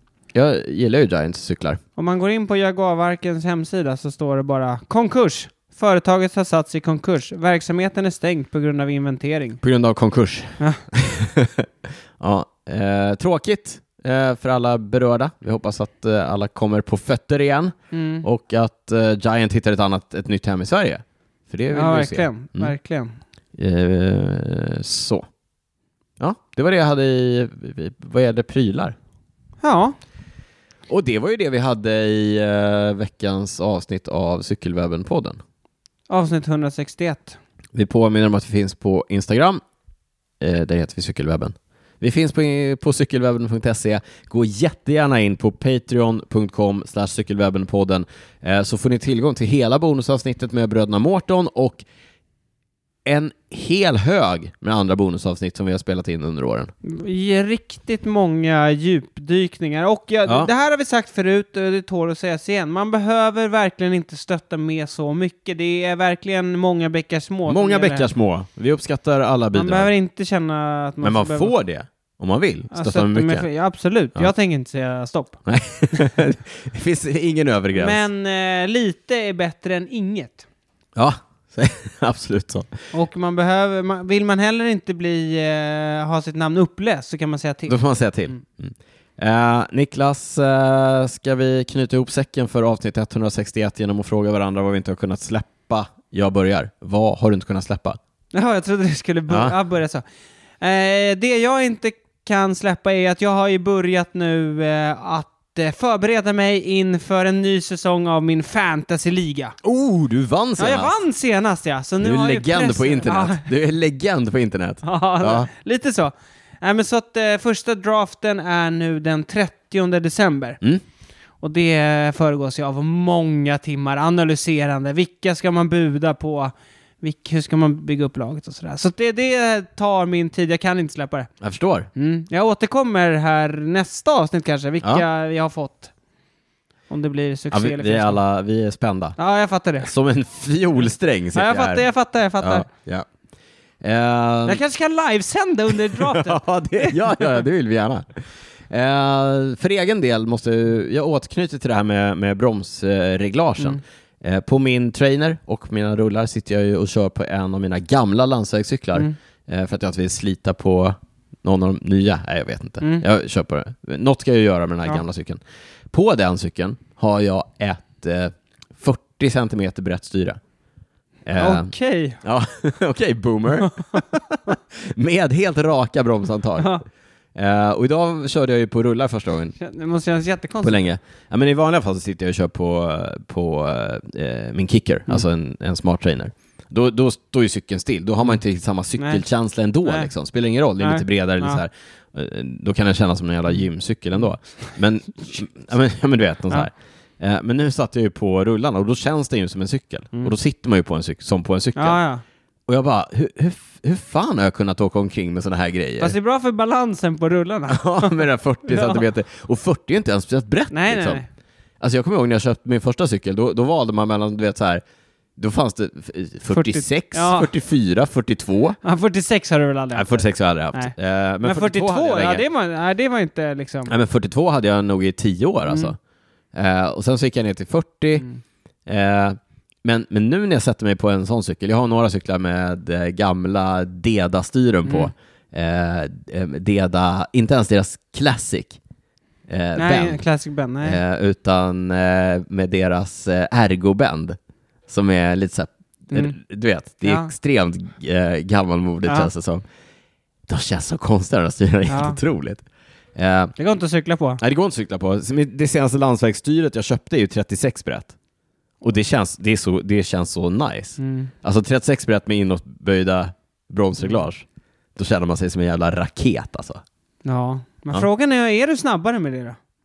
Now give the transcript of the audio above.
Jag gillar ju Giants cyklar. Om man går in på Jaguarverkens hemsida så står det bara konkurs. Företaget har satts i konkurs. Verksamheten är stängd på grund av inventering. På grund av konkurs. Ja. ja, eh, tråkigt eh, för alla berörda. Vi hoppas att eh, alla kommer på fötter igen Mm. och att eh, Giant hittar ett, annat, ett nytt hem i Sverige. För det vill Ja, vi verkligen. Mm. verkligen. se. Eh, så. Ja, det var det jag hade i, i- vad gäller prylar. Ja, Och det var ju det vi hade i eh, veckans avsnitt av Cykelwebben-podden. avsnitt 161. Vi påminner om att vi finns på Instagram. Eh, där heter vi Cykelwebben. Vi finns på, på cykelwebben.se. Gå jättegärna in på patreon.com slash cykelwebbenpodden eh, så får ni tillgång till hela bonusavsnittet med bröderna Mårton och en hel hög med andra bonusavsnitt som vi har spelat in under åren. I Riktigt många djupdykningar. Och jag, Ja. det här har vi sagt förut, och det tål att sägas igen. Man behöver verkligen inte stötta med så mycket. Det är verkligen många bäckar små. som Många gäller. bäckar små. Vi uppskattar alla Man behöver bidrag. inte känna att man... Men man ska behöva- får det om man vill. Ja, Stötta med mycket. för- ja, absolut. Ja. Jag tänker inte säga stopp. Nej, det finns ingen övre gräns. Men eh, lite är bättre än inget. Ja, absolut så. Och man behöver, man, vill man heller inte bli, eh, ha sitt namn uppläst så kan man säga till. Då får man säga till. Mm. Eh, Niklas, eh, ska vi knyta ihop säcken för avsnitt 161 genom att fråga varandra vad vi inte har kunnat släppa? Jag börjar. Vad har du inte kunnat släppa? Jaha, jag trodde du skulle bör- Ja. ja, börja så. Eh, det jag inte kan släppa är att jag har ju börjat nu eh, att eh, förbereda mig inför en ny säsong av min fantasyliga. Oh, du vann Ja, senast! jag vann senast ja. Så nu Du har är ju legend på pressen- internet. Ja. Du är legend på internet. Ja, Ja. lite så. Nej, men så att eh, första draften är nu den 30 december. Mm. Och det föregås ju av många timmar analyserande. Vilka ska man buda på? Vilk, hur ska man bygga upp laget och sådär. Så att det, det tar min tid, jag kan inte släppa det. Jag förstår. Mm. Jag återkommer här nästa avsnitt kanske, vilka vi har fått. Om det blir Ja, succé vi, eller vi, är fiasko. alla, vi är spända. Ja, jag fattar det. Som en fiolsträng sitter Ja, jag fattar, här. jag fattar, jag fattar. Ja, ja. Eh, Jag kanske kan livesända under draften. Ja, det, ja, ja, det vill vi gärna. Eh, för egen del måste jag- jag återknyter till det här med, med bromsreglagen. Eh, på min trainer och mina rullar sitter jag ju och kör på en av mina gamla landsvägscyklar eh, för att jag inte vill slita på någon av de nya. Nej, jag vet inte. Jag kör på det. Något ska jag ju göra med den här gamla cykeln. På den cykeln har jag ett eh, 40 cm brett styre. Eh, Okej. Ja, okej boomer. Med helt raka bromshandtag. Eh, och idag körde jag ju på rullar första gången Det måste kännas på jättekonstigt. länge. Ja, men I vanliga fall så sitter jag och kör på, på eh, min kicker, Mm. alltså en, en smart trainer. Då, då står ju cykeln still, då har man inte riktigt samma cykelkänsla ändå. Nej. Liksom. Spelar ingen roll, det är Nej. lite bredare. Lite Ja. så här. Eh, Då kan den kännas som en jävla gymcykel ändå. Men, ja, men, ja, men du vet, någon så här. Eh, Men nu satt jag ju på rullarna och då känns den ju som en cykel. Och då sitter man ju på en cykel, som på en cykel. Mm. Ja, ja. Och jag bara, hur, hur, hur fan har jag kunnat åka omkring med sådana här grejer? Fast det är bra för balansen på rullarna. Ja, med den här 40 centimeter. Och 40 är inte ens speciellt brett. Nej, nej, liksom. nej. Alltså jag kommer ihåg när jag köpte min första cykel, då, då valde man mellan, du vet så här, Då fanns det f- 46, Ja. 44, 42. Ja, 46 har du väl aldrig Nej, haft? 46 har jag aldrig haft. Nej. Eh, Men 42, hade jag ja, länge. det var, nej, det var inte liksom... Nej, men 42 hade jag nog i 10 Mm. år alltså. Eh, och sen så gick jag ner till 40. Eh, men, men nu när jag sätter mig på en sån cykel, jag har några cyklar med eh, gamla Deda-styren på. Eh, Mm. eh, Deda, inte ens deras Classic. Eh, nej, band. Classic Ben. Nej. Eh, utan eh, med deras eh, ergobänd som är lite så här, eh, Mm. du vet, det är Ja. extremt eh, gammalmodigt Ja. känns det som. De känns så konstiga de där styren, det är Ja. helt otroligt. Eh, Det går inte att cykla på. Nej, det går inte att cykla på. Det senaste landsvägsstyret jag köpte är ju 36 brett. Och det känns, det är så, det känns så nice. Mm. Alltså 36 brett med inåtböjda bromsreglage. Då känner man sig som en jävla raket alltså. Ja. Men Ja. frågan är, är du snabbare med det då?